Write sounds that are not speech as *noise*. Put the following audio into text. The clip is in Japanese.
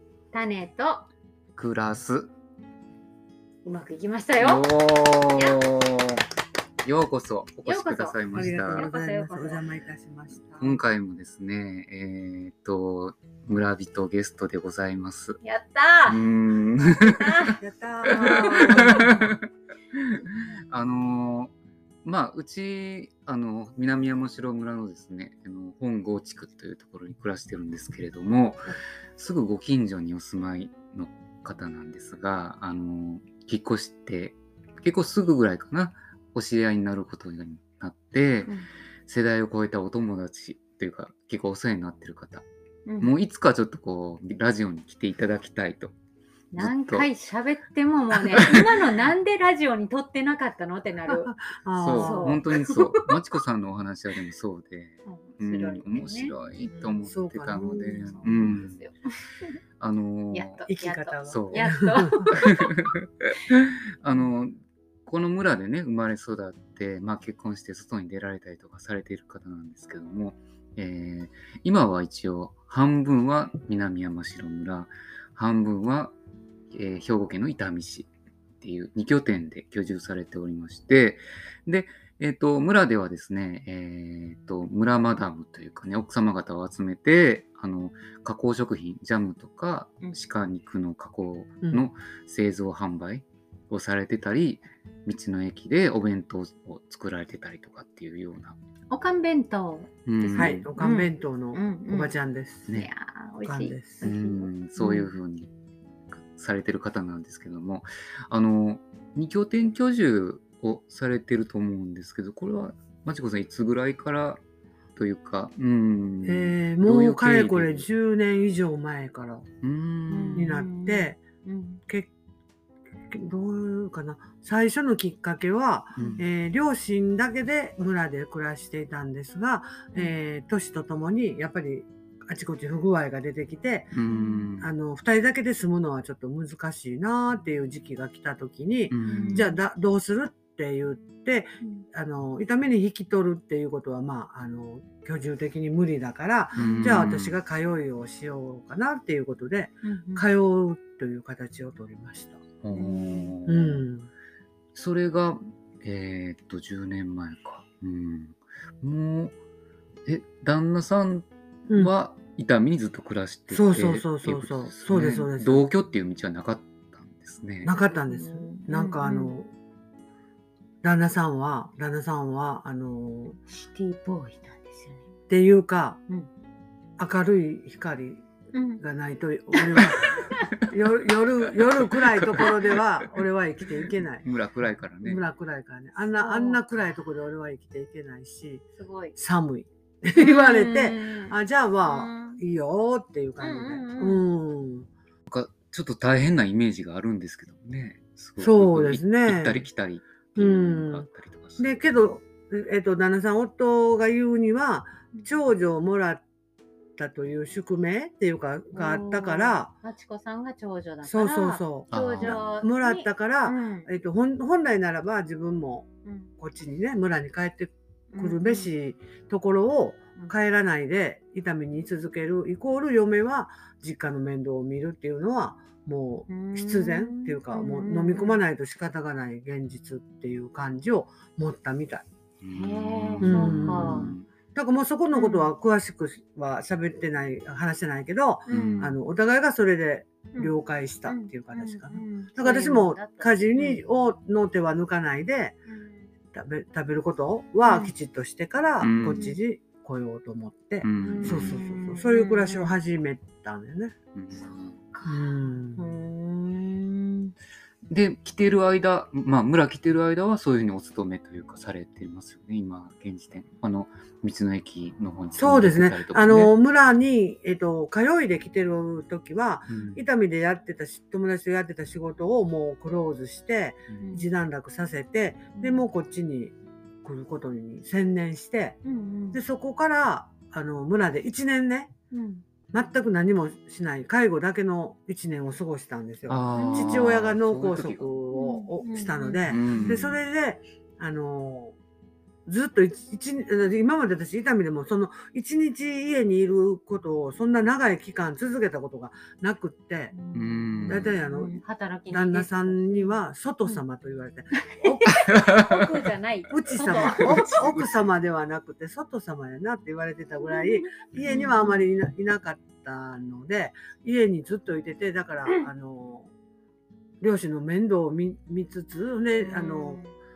種とクラス。うまくいきましたよ。ようこそお越しくださいあました。おようこそ邪魔いたしました。今回もですね、えーっと、村人ゲストでございます。やったやったー。*laughs* あのーまあ、うち、あの、南山城村のですね、あの本郷地区というところに暮らしてるんですけれども、すぐご近所にお住まいの方なんですが、あの引っ越して、結構すぐぐらいかな、お知り合いになることになって、うん世代を超えたお友達というか、結構お世話になってる方、うんもういつかちょっとこう、ラジオに来ていただきたいと。何回喋ってももうね、*laughs* 今のなんでラジオに撮ってなかったのってなる。あ *laughs* そう、ーそう本当にそう。まちこさんのお話はでもそうで、うん、面白い、ね。面白いと思ってたので、うんそうかう、なんですよあの。生き方はそうやっと。*laughs* あのこの村でね生まれ育って、まあ、結婚して外に出られたりとかされている方なんですけども、えー今は一応半分は南山城村半分は、えー兵庫県の伊丹市っていう2拠点で居住されておりましてで、えー、と村ではですね、えー、と村マダムというかね奥様方を集めてあの加工食品ジャムとかうん鹿肉の加工の製造販売をされてたり、道の駅でお弁当を作られてたりとかっていうような、おかん弁当。うんはい、おかん弁当のうんうんおばちゃんです。ねいやー、おか美味しい。んですう。んそういうふうにされてる方なんですけどもあの二拠点居住をされてると思うんですけどこれはまちこさんいつぐらいからというかうん、えー、もうかれこれ経緯で10年以上前からうん。になって、うん。けどういうかな。最初のきっかけは、うん。えー両親だけで村で暮らしていたんですが、えー年とともにやっぱりあちこち不具合が出てきて、うん。あの2人だけで住むのはちょっと難しいなっていう時期が来た時に、うん。じゃあだどうするって言ってあの痛みに引き取るっていうことはまああの居住的に無理だから、うん。じゃあ私が通いをしようかなっていうことで、うん通うという形を取りました。うん。それが、えーっと、10年前か。うん。もう、え、旦那さんは伊丹にずっと暮らしてて、そうそうそうそうそうそうですそうです同居っていう道はなかったんですね。なかったんです。うんなんかあの、うん旦那さんは旦那さんはあのシティボーイなんですよね。っていうか、うん明るい光うんがないと俺は *laughs* 夜夜夜暗いところでは俺は生きていけない。*laughs* 村暗いからね。村暗いからねあんなそうあんな暗いところで俺は生きていけないしすごい。寒い *laughs* 言われて、うん。あじゃあまあ、うん。いいよっていう感じで、うんうんちょっと大変なイメージがあるんですけどね。そうですね。行ったり来たりっていうのがあったりとかして。でけど、えっと、旦那さん夫が言うには長女をもらったという宿命っていうかがあったからまちこさんが長女だから。そうそうそあ長女うもらったから、うん。えっと、本本来ならば自分もうん。こっちにね村に帰ってくるべしところをうん。帰らないで痛みに居続けるイコール嫁は実家の面倒を見るっていうのはもう必然っていうかもう飲み込まい。ないと仕方がない現実っていう感じを持ったみたい。うんへーそうか。だからもうそこのことは詳しくは喋ってない話してないけど、うん。あのお互いがそれでうん。了解したっていう形かな。だから私も家事うんにをの手は抜かないでうん食べ食べることはきちっとしてからうん。こっちに来ようと思って、うん。そうそうそうそう。そういう暮らしを始めたんだよね。うん。うん。うんで、来てる間、まあ、村来てる間はそういうふうにお勤めというかされてますよね、今、現時点。あの、道の駅の方にそうですね。あの村に、えっと、通いで来てる時はうん。伊丹でやってたし友達とやってた仕事をもうクローズしてうん。一段落させてでもうこっちに来ることに専念してうんでそこからあの村で1年ねうん全く何もしない介護だけの1年を過ごしたんですよ。父親が脳梗塞をうんしたのでうんでそれであのずっと今まで私伊丹でもその一日家にいることをそんな長い期間続けたことがなくってうん。大体あの旦那さんには外様と言われて、*laughs* 奥じゃない。お内様お奥様ではなくて外様やなって言われてたぐらい家にはあまりいないなかったので家にずっといててだから、うん。あの両親の面倒を見見つつねあの、